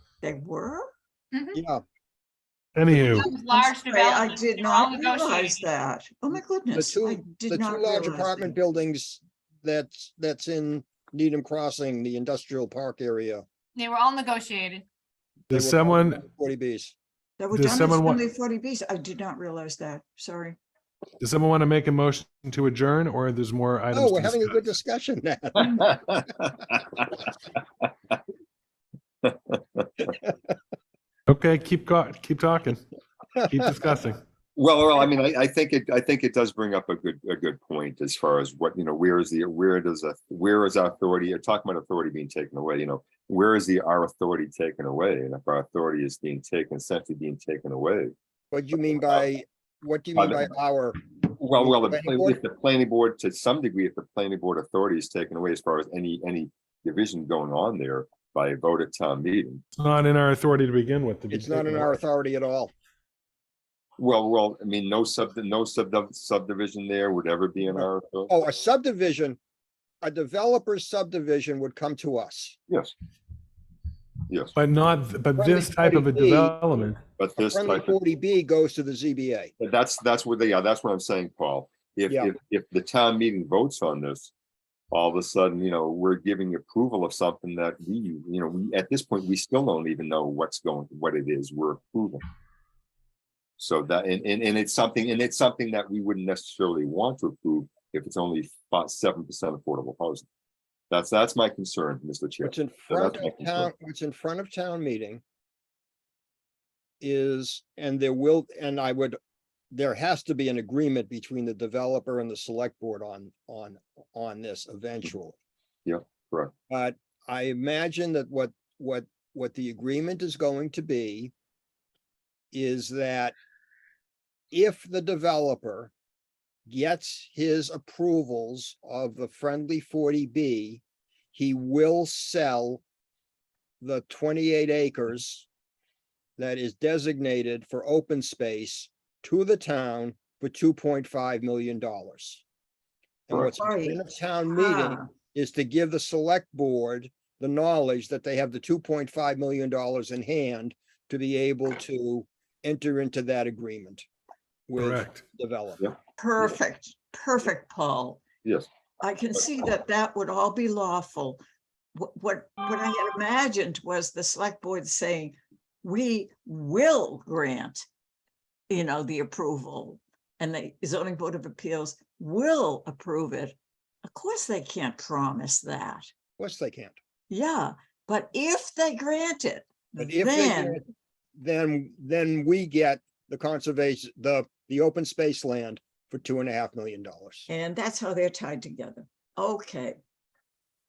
They were? Yeah, anywho, Those I'm Large sorry, I developments, did they're all not realize negotiated. that. Oh, my the goodness. I two, the did two not large realize. apartment that. buildings that's, that's in Needham Crossing, the industrial park area. They were all negotiated. they does were someone, Forty Bs. They were Does done as someone wa- only forty Bs. I did not realize that. Sorry. does someone want to make a motion to adjourn or there's more items? Oh, to we're having a discuss? good discussion now. Okay, keep go, keep talking, keep discussing. Well, well, I mean, I, I think it, I think it does bring up a good, a good point as far as what, you know, where is the, where does, a- where is our authority, you're talking about authority being taken away, you know, where is the, our authority taken away? And if our authority is being taken, essentially being taken away. What do you mean by, what do you mean by our? Well, well, if Planning board? if the planning board, to some degree, if the planning board authority is taken away as far as any, any division going on there by a vote at town meeting. It's not in our authority to begin with. to be It's not in taken our away. authority at all. Well, well, I mean, no sub, no sub subdivision there would ever be in our. authority. Oh, a subdivision, a developer's subdivision would come to us. Yes. Yes, But not, but Friendly this type of a 40B. development, but A this friendly type of. forty B goes to the ZBA. But That's, that's what they, yeah, that's what I'm saying, Paul. If, Yeah. if, if the town meeting votes on this, all of a sudden, you know, we're giving approval of something that we, you know, we, at this point, we still don't even know what's going, what it is we're approving. So that, and, and, and it's something, and it's something that we wouldn't necessarily want to approve if it's only about seven percent affordable housing. That's, that's my concern, Mr. Chair. What's in front that's my of concern. town, what's in front of town meeting is, and there will, and I would, there has to be an agreement between the developer and the select board on, on, on this eventually. Mm-hmm. Yeah, correct. But I imagine that what, what, what the agreement is going to be is that if the developer gets his approvals of the friendly forty B, he will sell the twenty-eight acres that is designated for open space to the town for two point five million dollars. And Right. what's in Right. the town meeting Ah, is to give the select board the knowledge that they have the two point five million dollars in hand to be able to enter into that agreement with correct? developer. Yeah. Perfect, perfect, Paul. Yes. I can see that that would all be lawful. What, what, what I had imagined was the select board saying, we will grant, you know, the approval. And the zoning board of appeals will approve it. Of course, they can't promise that. Of course they can't. Yeah, but if they grant it, But if they then, grant- Then, then we get the conservation, the, the open space land for two and a half million dollars. and that's how they're tied together. Okay.